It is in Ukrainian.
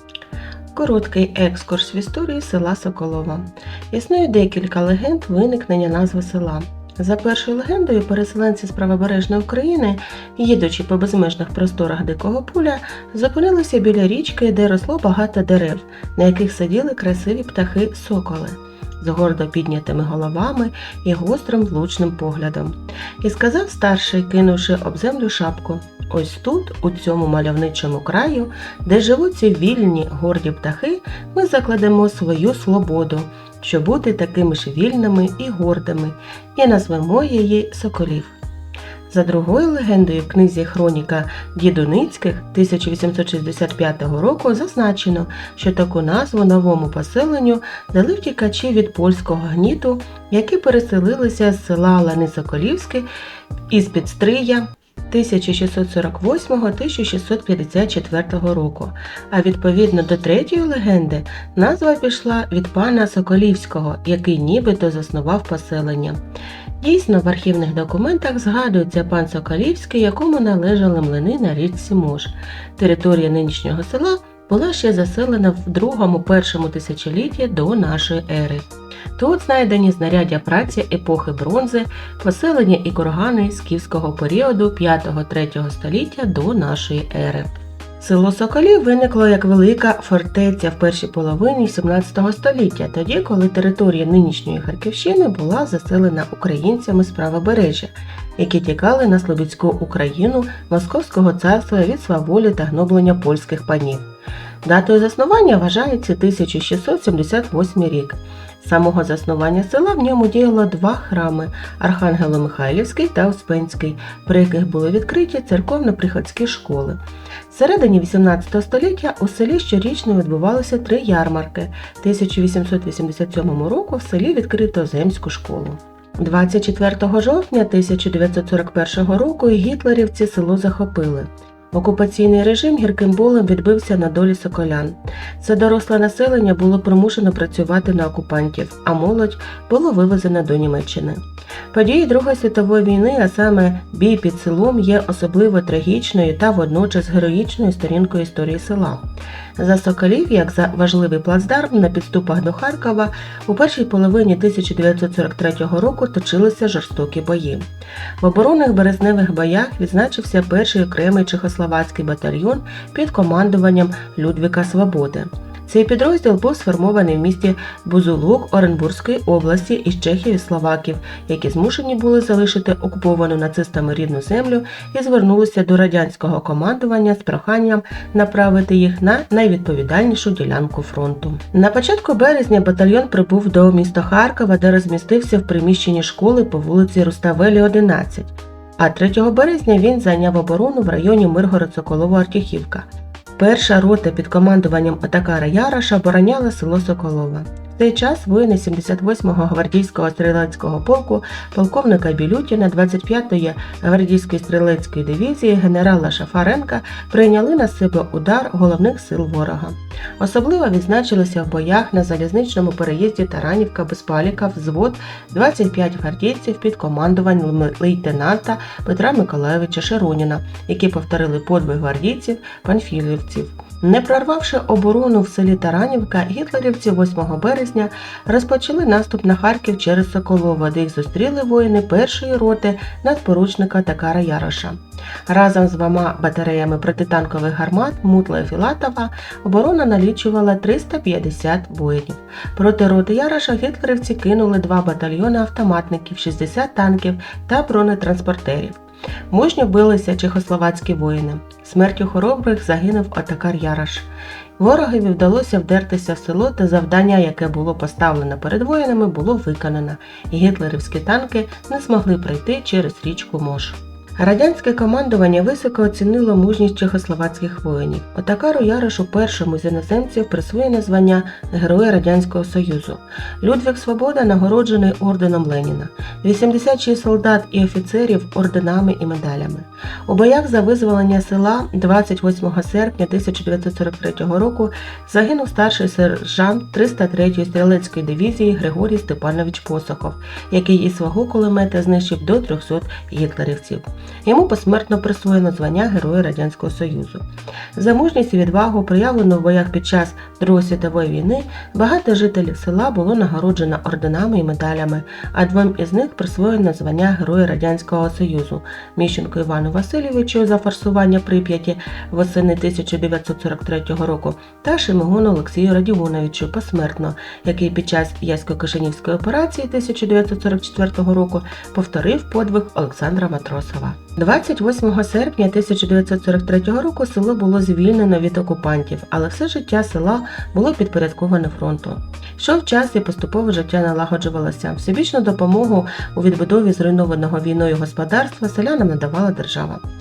Короткий екскурс в історії села Соколова. Існує декілька легенд виникнення назви села. За першою легендою, переселенці з правобережної України, їдучи по безмежних просторах дикого поля, зупинилися біля річки, де росло багато дерев, на яких сиділи красиві птахи соколи з гордо піднятими головами і гострим влучним поглядом. І сказав старший, кинувши об землю шапку: Ось тут, у цьому мальовничому краю, де живуть ці вільні горді птахи, ми закладемо свою свободу, щоб бути такими ж вільними і гордими, і назвемо її Соколів. За другою легендою в книзі Хроніка Дідуницьких 1865 року зазначено, що таку назву новому поселенню дали втікачі від польського гніту, які переселилися з села Лани Соколівське із Підстрия 1648-1654 року. А відповідно до третьої легенди назва пішла від пана Соколівського, який нібито заснував поселення. Дійсно, в архівних документах згадується пан Соколівський, якому належали млини на річці Мож. Територія нинішнього села була ще заселена в другому-першому тисячолітті до нашої ери. Тут знайдені знаряддя праці епохи бронзи, поселення і кургани скіфського періоду 5-3 століття до нашої ери. Село Соколів виникло як велика фортеця в першій половині 17 століття, тоді, коли територія нинішньої Харківщини була заселена українцями з правобережжя, які тікали на Слобідську Україну Московського царства від сваволі та гноблення польських панів. Датою заснування вважається 1678 рік. З самого заснування села в ньому діяло два храми Архангело-Михайлівський та Успенський, при яких були відкриті церковно-приходські школи. Всередині 18 століття у селі щорічно відбувалося три ярмарки. 1887 року в селі відкрито земську школу. 24 жовтня 1941 року гітлерівці село захопили. Окупаційний режим гірким болем відбився на долі соколян. Це доросле населення було примушено працювати на окупантів, а молодь було вивезено до Німеччини. Події Другої світової війни, а саме бій під селом, є особливо трагічною та водночас героїчною сторінкою історії села. За Соколів, як за важливий плацдарм на підступах до Харкова, у першій половині 1943 року точилися жорстокі бої. В оборонних березневих боях відзначився перший окремий чехословацький батальйон під командуванням Людвіка Свободи. Цей підрозділ був сформований в місті Бузулук Оренбурзької області із чехів і словаків, які змушені були залишити окуповану нацистами рідну землю і звернулися до радянського командування з проханням направити їх на найвідповідальнішу ділянку фронту. На початку березня батальйон прибув до міста Харкова, де розмістився в приміщенні школи по вулиці Руставелі, 11. А 3 березня він зайняв оборону в районі Миргород-Соколово-Артюхівка. Перша рота під командуванням Отакара Яраша обороняла село Соколове. Цей час воїни 78-го гвардійського стрілецького полку полковника Білютіна 25-ї гвардійської стрілецької дивізії генерала Шафаренка прийняли на себе удар головних сил ворога. Особливо відзначилися в боях на залізничному переїзді Таранівка Безпаліка взвод 25 гвардійців під командуванням лейтенанта Петра Миколаєвича Широніна, які повторили подвиг гвардійців панфілівців. Не прорвавши оборону в селі Таранівка, гітлерівці 8 березня розпочали наступ на Харків через Соколово, де їх зустріли воїни першої роти надпоручника Такара Яроша. Разом з двома батареями протитанкових гармат Мутла і Філатова оборона налічувала 350 воїнів. Проти роти Яроша гітлерівці кинули два батальйони автоматників, 60 танків та бронетранспортерів. Мужньо билися чехословацькі воїни. Смертю хоробрих загинув Отакар Яраш. Ворогові вдалося вдертися в село, та завдання, яке було поставлено перед воїнами, було виконано, і гітлерівські танки не змогли пройти через річку Мож. Радянське командування високо оцінило мужність чехословацьких воїнів. Отакару Ярошу першому з іноземців присвоєне звання Героя Радянського Союзу. Людвік Свобода нагороджений орденом Леніна, 86 солдат і офіцерів орденами і медалями. У боях за визволення села 28 серпня 1943 року загинув старший сержант 303-ї стрілецької дивізії Григорій Степанович Посохов, який із свого кулемета знищив до 300 гітлерівців. Йому посмертно присвоєно звання Героя Радянського Союзу. За мужність і відвагу, проявлену в боях під час Другої світової війни, багато жителів села було нагороджено орденами і медалями, а двом із них присвоєно звання Героя Радянського Союзу Міщенко Івану Васильовичу за форсування Прип'яті восени 1943 року та Шемигону Олексію Радіоновичу посмертно, який під час Ясько-Кишинівської операції 1944 року повторив подвиг Олександра Матросова. 28 серпня 1943 року село було звільнено від окупантів, але все життя села було підпорядковане фронту. Йшов час і поступово життя налагоджувалося. Всебічну допомогу у відбудові зруйнованого війною господарства селянам надавала держава.